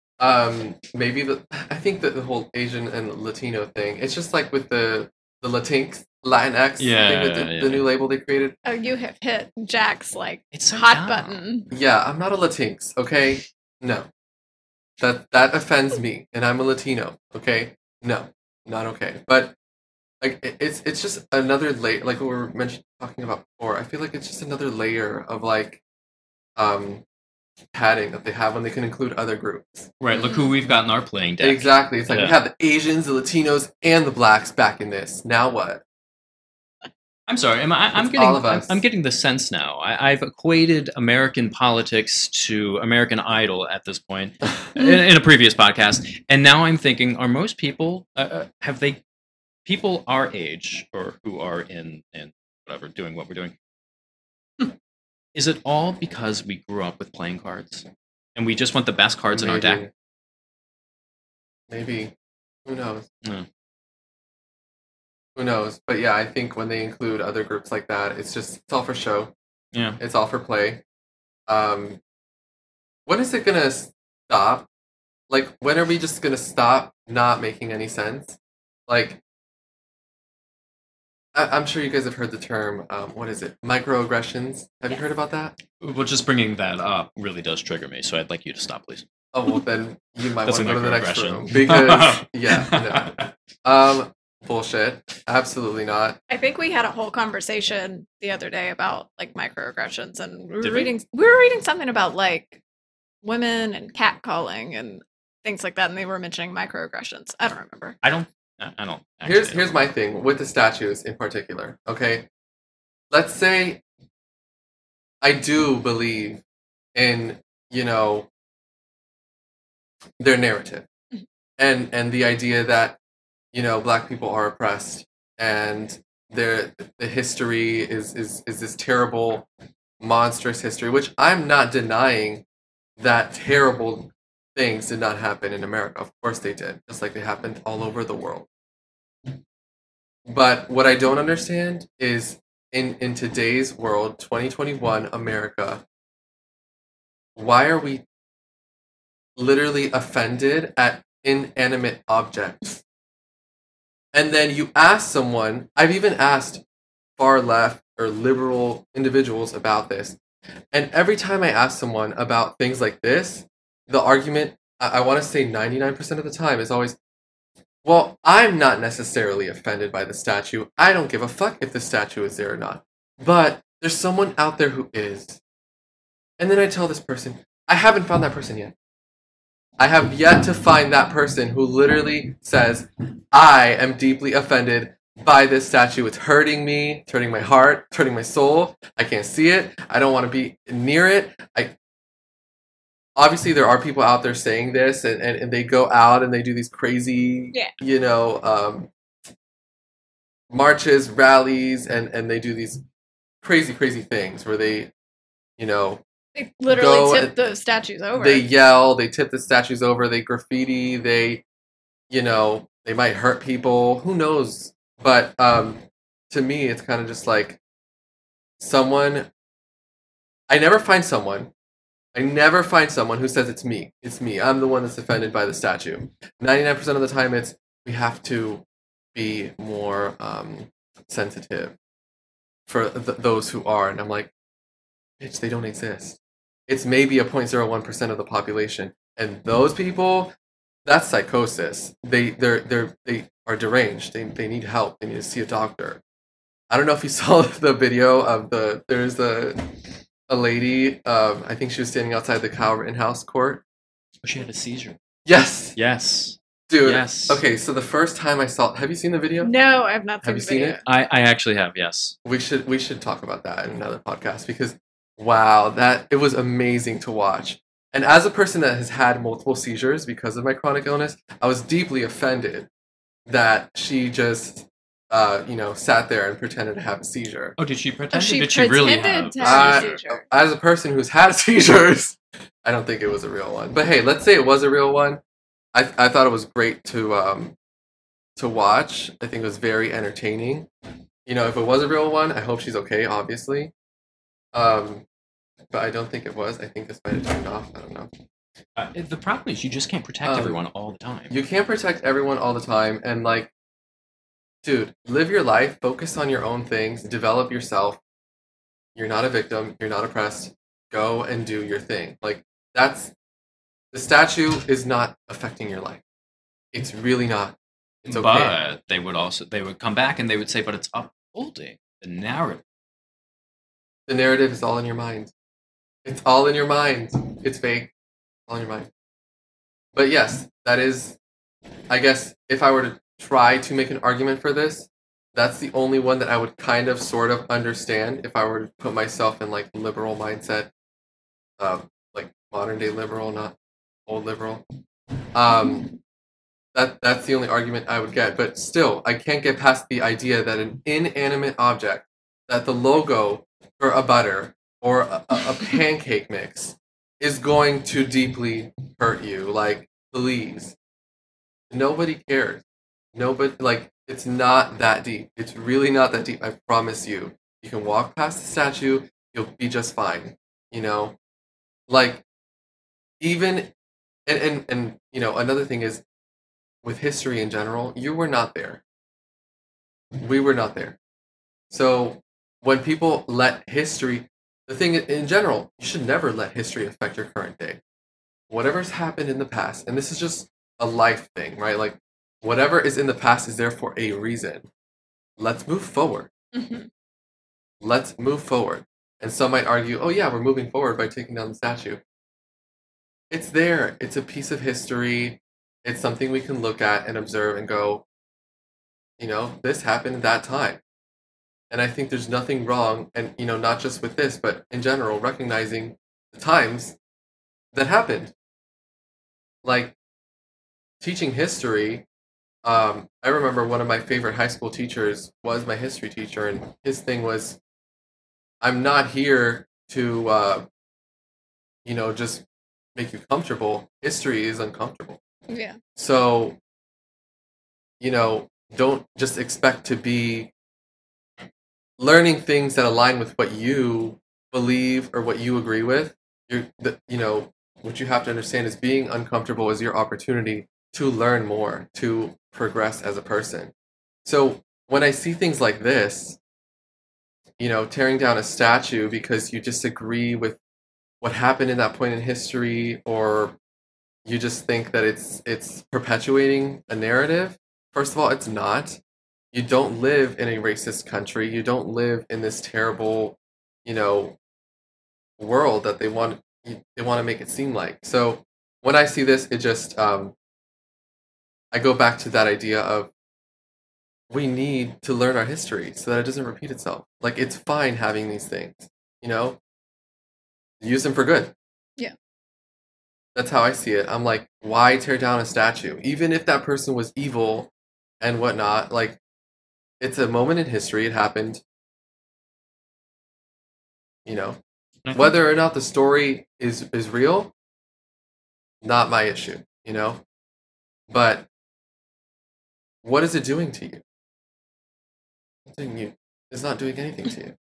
um, maybe the I think that the whole Asian and Latino thing. It's just like with the the Latinx Latinx Yeah, thing with the, yeah. the new label they created. oh, you have hit Jack's like It's so hot dumb. button. Yeah, I'm not a Latinx. Okay, no, that that offends me, and I'm a Latino. Okay, no, not okay. But like it's it's just another layer, like we were mentioning talking about before. I feel like it's just another layer of like um padding that they have when they can include other groups. Right. Look who we've got in our playing deck. Exactly. It's like we have the Asians, the Latinos, and the blacks back in this. Now what? I'm sorry. Am I, I'm getting. all of I'm, us. I'm getting the sense now. I, I've equated American politics to American Idol at this point in, in a previous podcast, and now I'm thinking: Are most people uh, uh, have they people our age or who are in in whatever doing what we're doing? Is it all because we grew up with playing cards and we just want the best cards in our deck? Maybe. Who knows? Hmm. Who knows? But yeah, I think when they include other groups like that, it's just it's all for show. Yeah. It's all for play. Um, when is it gonna stop? Like, when are we just gonna stop not making any sense? Like, I- I'm sure you guys have heard the term. Um, what is it? Microaggressions. Have you heard about that? Well, just bringing that up really does trigger me. So I'd like you to stop, please. Oh well, then you might want to go to the next room because yeah, no. um, bullshit. Absolutely not. I think we had a whole conversation the other day about like microaggressions, and we were Did we? reading we were reading something about like women and catcalling and things like that, and they were mentioning microaggressions. I don't remember. I don't. I don't. Here's actually here's my thing with the statues in particular. Okay, let's say I do believe in you know their narrative mm-hmm. and and the idea that you know black people are oppressed and their the history is is is this terrible monstrous history which i'm not denying that terrible things did not happen in america of course they did just like they happened all over the world but what i don't understand is in in today's world 2021 america why are we literally offended at inanimate objects. And then you ask someone, I've even asked far left or liberal individuals about this. And every time I ask someone about things like this, the argument, I, I want to say 99% of the time, is always, well, I'm not necessarily offended by the statue. I don't give a fuck if the statue is there or not. But there's someone out there who is. And then I tell this person, I haven't found that person yet. I have yet to find that person who literally says, I am deeply offended by this statue. It's hurting me, it's hurting my heart, it's hurting my soul. I can't see it. I don't want to be near it. I obviously there are people out there saying this and, and, and they go out and they do these crazy Yeah. you know um, marches rallies and, and they do these crazy crazy things where they you know They literally tip those statues over. they yell, they tip the statues over, they graffiti, they, you know, they might hurt people. Who knows? But um, to me, it's kind of just like someone. I never find someone. I never find someone who says it's me. It's me. I'm the one that's offended by the statue. Ninety-nine percent of the time, it's we have to be more um, sensitive for th- those who are. And I'm like, bitch, they don't exist. It's maybe a 0.01% of the population. And those people, that's psychosis. They they're they're they are deranged. They they need help. They need to see a doctor. I don't know if you saw the video of the there's a a lady, um, I think she was standing outside the Kyle Rittenhouse court. Oh, she had a seizure. Yes, Yes. dude. Yes. Okay, so the first time I saw, have you seen the video? No, I've not seen Have you the seen video. it? I, I actually have, yes. We should we should talk about that in another podcast because wow, that it was amazing to watch. And as a person that has had multiple seizures because of my chronic illness, I was deeply offended that she just uh, you know, sat there and pretended to have a seizure. Oh, did she pretend? Oh, she did she really pretended have? to a have I- a seizure. As a person who's had seizures, I don't think it was a real one. But hey, let's say it was a real one. I I thought it was great to um to watch. I think it was very entertaining. You know, if it was a real one, I hope she's okay, obviously. Um but I don't think it was. I think this might have turned off. I don't know. Uh, the problem is you just can't protect Um, everyone all the time. You can't protect everyone all the time and like dude, live your life, focus on your own things, develop yourself. You're not a victim, you're not oppressed. Go and do your thing. Like that's the statue is not affecting your life. It's really not. It's okay. But they would also they would come back and they would say, but it's upholding the narrative. the narrative is all in your mind. It's all in your mind. It's fake. All in your mind. But yes, that is I guess if I were to try to make an argument for this, that's the only one that I would kind of sort of understand if I were to put myself in like liberal mindset. Um like modern day liberal, not old liberal. Um that that's the only argument I would get. But still, I can't get past the idea that an inanimate object that the logo for a butter or a, a, a pancake mix is going to deeply hurt you. Like, please. Nobody cares. Nobody, like, it's not that deep. It's really not that deep. I promise you. You can walk past the statue, you'll be just fine. You know? Like, even, and, and, and, you know, another thing is with history in general, you were not there. We were not there. So when people let history, the thing in general, you should never let history affect your current day. Whatever's happened in the past, and this is just a life thing, right? Like whatever is in the past is there for a reason. Let's move forward. Mhm. Let's move forward. And some might argue, oh, yeah, we're moving forward by taking down the statue. It's there. It's a piece of history. It's something we can look at and observe and go, you know, this happened at that time. And I think there's nothing wrong, and, you know, not just with this, but in general, recognizing the times that happened. Like teaching history, um, I remember one of my favorite high school teachers was my history teacher, and his thing was, I'm not here to, uh, you know, just make you comfortable. History is uncomfortable. Yeah. So, you know, don't just expect to be learning things that align with what you believe or what you agree with. You're, the, you know, what you have to understand is being uncomfortable is your opportunity to learn more, to progress as a person. So when I see things like this, you know, tearing down a statue because you disagree with what happened in that point in history or you just think that it's it's perpetuating a narrative first of all it's not. You don't live in a racist country. You don't live in this terrible you know world that they want they want to make it seem like. So when i see this it just um i go back to that idea of we need to learn our history so that it doesn't repeat itself. Like it's fine having these things you know? Use them for good. Yeah. that's how i see it. I'm like why tear down a statue? Even if that person was evil and whatnot like it's a moment in history. It happened. You know? Think- whether or not the story is is real not my issue you know? But what is it doing to you it's doing you it's not doing anything to you